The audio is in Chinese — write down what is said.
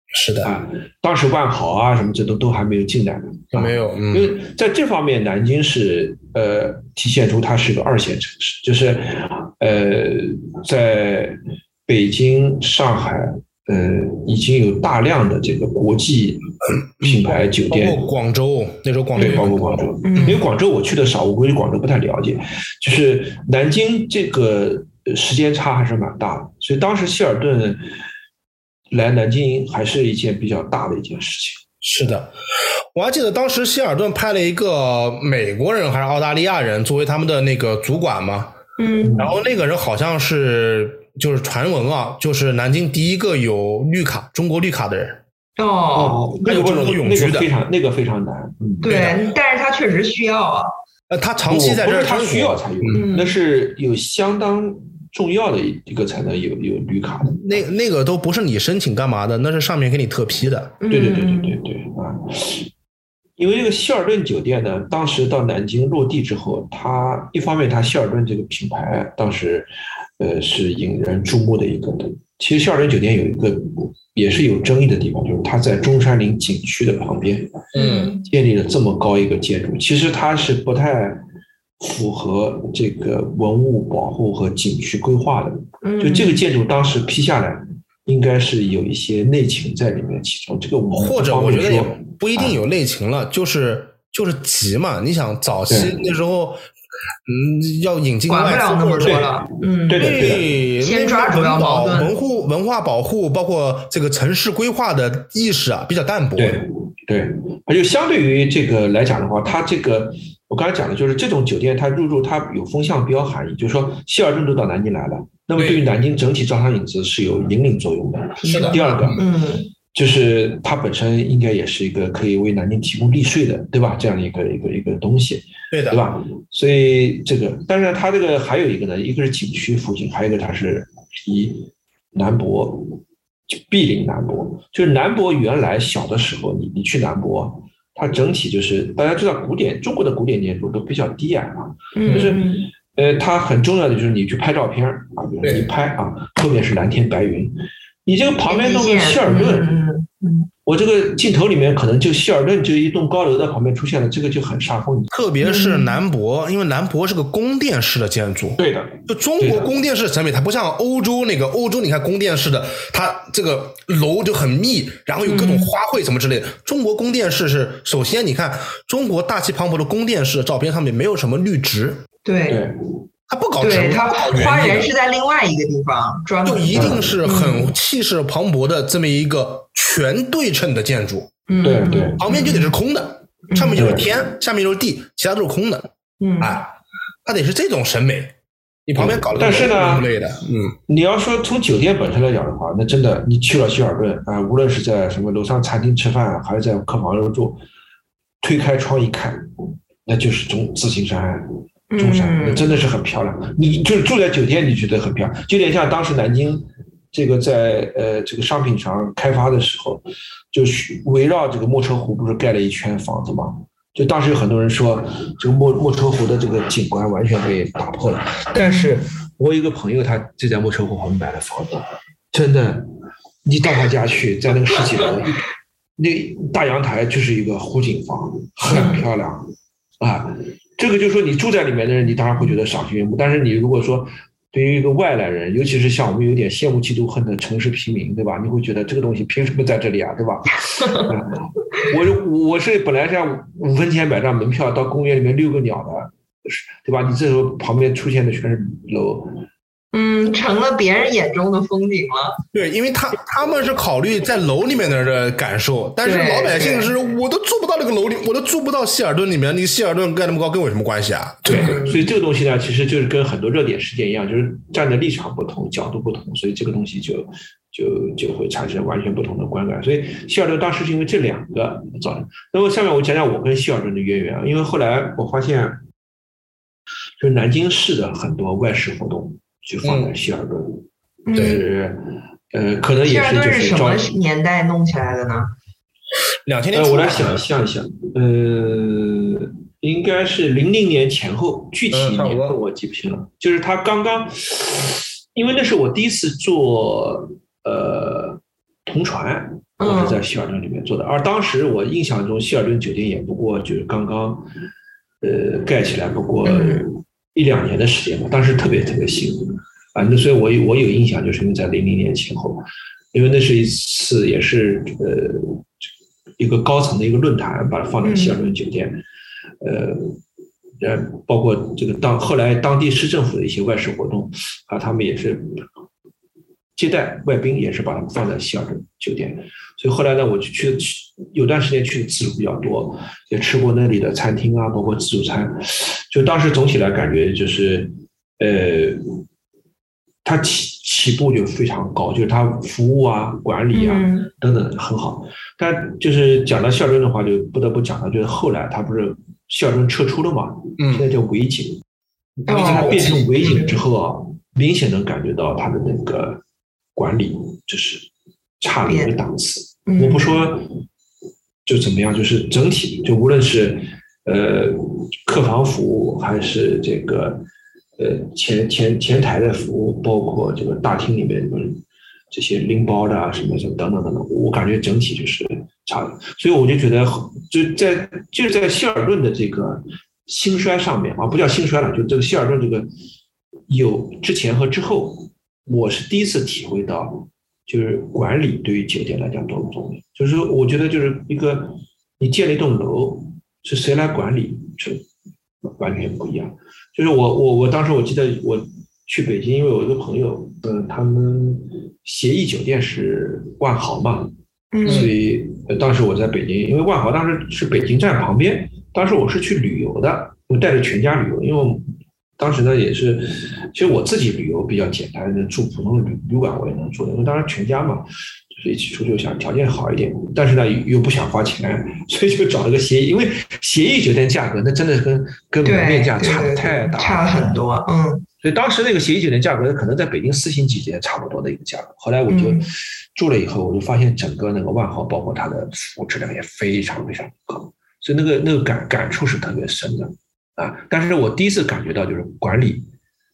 是的，啊。当时万豪啊什么这都都还没有进来呢，有没有。有？嗯，因为在这方面，南京是呃体现出它是个二线城市，就是呃在北京、上海，呃已经有大量的这个国际品牌酒包店，括广州那时候广州对，也嗯包很括多广州。嗯因为广州我去的少，我估计广州不太了解。就是南京这个呃时间差还是蛮大的，所以当时希尔顿来南京还是一件比较大的一件事情。是的，我还记得当时希尔顿派了一个美国人还是澳大利亚人作为他们的那个主管嘛，嗯然后那个人好像是就是传闻啊，就是南京第一个有绿卡中国绿卡的人。哦，哦，那个不那个中国容永易，那居个的非常那个非常难。嗯，对对，但是他确实需要啊，呃，他长期在不这不儿是他生活需要才有，嗯那是有相当重要的一个才能有有绿卡的。那那个都不是你申请干嘛的，那是上面给你特批的。对对对对对对对啊！因为这个希尔顿酒店呢，当时到南京落地之后，它一方面它希尔顿这个品牌当时，呃，是引人注目的一个的。其实希尔顿酒店有一个也是有争议的地方，就是它在中山陵景区的旁边，嗯建立了这么高一个建筑，其实它是不太符合这个文物保护和景区规划的。嗯，就这个建筑当时批下来，应该是有一些内情在里面，其中这个我们或者不方我便觉得说哎也不一定有内情了，就是就是急嘛。你想早期对那时候，嗯，要引进管外不资了那么多了，嗯，对的对的对，先那抓个主要文保矛盾文护文化保护，包括这个城市规划的意识啊，比较淡薄。对对，而且相对于这个来讲的话，它这个我刚才讲的就是这种酒店，它入住它有风向标含义，就是说希尔顿都到南京来了，那么对对于南京整体招商引资是有引领作用的。是的第二个，嗯就是它本身应该也是一个可以为南京提供利税的，对吧？这样一个一个一个东西，对的对，吧？所以这个，当然它这个还有一个呢，一个是景区附近，还有一个它是离南博，就毗邻南博，就是南博原来小的时候，你你去南博。它整体就是大家知道，古典中国的古典建筑都比较低矮嘛，嗯，就是嗯呃，它很重要的就是你去拍照片儿啊，比如说对你拍啊，后面是蓝天白云，你这个旁边弄个希尔顿，嗯我这个镜头里面可能就希尔顿就一栋高楼在旁边出现了，这个就很煞风景。特别是嗯南博，因为南博是个宫殿式的建筑，对的，就中国对的宫殿式审美，它不像欧洲那个，欧洲你看宫殿式的，它这个楼就很密，然后有各种花卉什么之类的。中国宫殿式是，首先你看中国大气磅礴的宫殿式的照片上面没有什么绿植，对对哦它不搞植对，物，它不搞花园园艺是在另外一个地方专的，门就的，一定是嗯很气势磅礴的这么一个全对称的建筑，嗯对对，旁边就得是空的，嗯上面就是天，下面就是地，其他都是空的，嗯哎，它得是这种审美。你旁边搞了个但是呢楼之类的，嗯，你要说从酒店本身来讲的话，那真的你去了希尔顿啊、无论是在什么楼上餐厅吃饭，啊还是在客房入住，推开窗一看，那就是中紫金山。中山，那嗯真的是很漂亮。你就是住在酒店，你觉得很漂亮，就有点像当时南京这个在呃这个商品房开发的时候，就是围绕这个莫愁湖不是盖了一圈房子吗？就当时有很多人说，这个莫莫愁湖的这个景观完全被打破了。但是我有一个朋友，他就在莫愁湖旁边买了房子，真的，你到他家去，在那个十几楼，那大阳台就是一个湖景房，很漂亮啊。这个就是说，你住在里面的人，你当然会觉得赏心悦目。但是你如果说对于一个外来人，尤其是像我们有点羡慕嫉妒恨的城市平民，对吧？你会觉得这个东西凭什么在这里啊，对吧？啊我我是本来是要五分钱买张门票到公园里面遛个鸟的，对吧？你这时候旁边出现的全是楼，嗯，成了别人眼中的风景了。对，因为他他们是考虑在楼里面的人的感受，但是对老百姓是我都住不到那个楼里，我都住不到希尔顿里面，你希尔顿盖那么高跟我有什么关系啊？对，所以这个东西呢，其实就是跟很多热点事件一样，就是站的立场不同，角度不同，所以这个东西就就就会产生完全不同的观感。所以希尔顿当时是因为这两个造成。那么下面我讲讲我跟希尔顿的渊源啊，因为后来我发现，就是南京市的很多外事活动就放在希尔顿，嗯就对是呃，可能希也尔是就顿是是什招么。年代弄起来的呢？两千年呃，初我来想象一下，呃，应该是零零年前后，具体嗯差不年多份我记不清了。就是他刚刚，因为那是我第一次坐呃同船，我嗯是在希尔顿里面坐的，而当时我印象中希尔顿酒店也不过就是刚刚呃盖起来不过嗯一两年的时间吧，当时特别特别新。反正所以我有我有印象，就是因为在零零年前后，因为那是一次也是呃一个高层的一个论坛，把它放在希尔顿酒店，呃，呃，包括这个当后来当地市政府的一些外事活动啊，他们也是接待外宾，也是把他们放在希尔顿酒店。所以后来呢，我就去去有段时间去的次数比较多，也吃过那里的餐厅啊，包括自助餐。就当时总体来感觉就是，呃，它起起步就非常高，就是它服务啊、管理啊、嗯等等很好。但就是讲到孝顺的话，就不得不讲到就是后来它不是孝顺撤出了嘛，现在嗯，叫维景，哦嗯它变成维景之后啊，明显能感觉到它的那个管理就是差了一个档次。嗯我不说就怎么样，就是整体，就无论是呃客房服务，还是这个呃前前前台的服务，包括这个大厅里面的这些拎包的啊，什么什么等等等等，我感觉整体就是差的。所以我就觉得，就在就是在希尔顿的这个兴衰上面啊，不叫兴衰了，就这个希尔顿这个有之前和之后，我是第一次体会到，就是管理对于酒店来讲多么重要。就是说，我觉得就是一个你建了一栋楼，是谁来管理，是完全不一样。就是我我我当时我记得我去北京，因为我一个朋友，嗯，他们协议酒店是万豪嘛，所嗯以呃当时我在北京，因为万豪当时是北京站旁边，当时我是去旅游的，我带着全家旅游，因为我当时呢也是，其实我自己旅游比较简单，住普通的旅旅馆我也能住的，因为当时全家嘛，就是一起出去我想条件好一点，但是呢又又不想花钱， 所以就找了个协议，因为协议酒店价格那真的是跟跟对门对店价差对的太大了，差了很多。嗯所以当时那个协议酒店价格可能在北京四星级酒店差不多的一个价格。后来我就嗯住了以后，我就发现整个那个万豪，包括它的服务质量也非常非常高，所以那个那个感感触是特别深的啊。但是我第一次感觉到就是管理，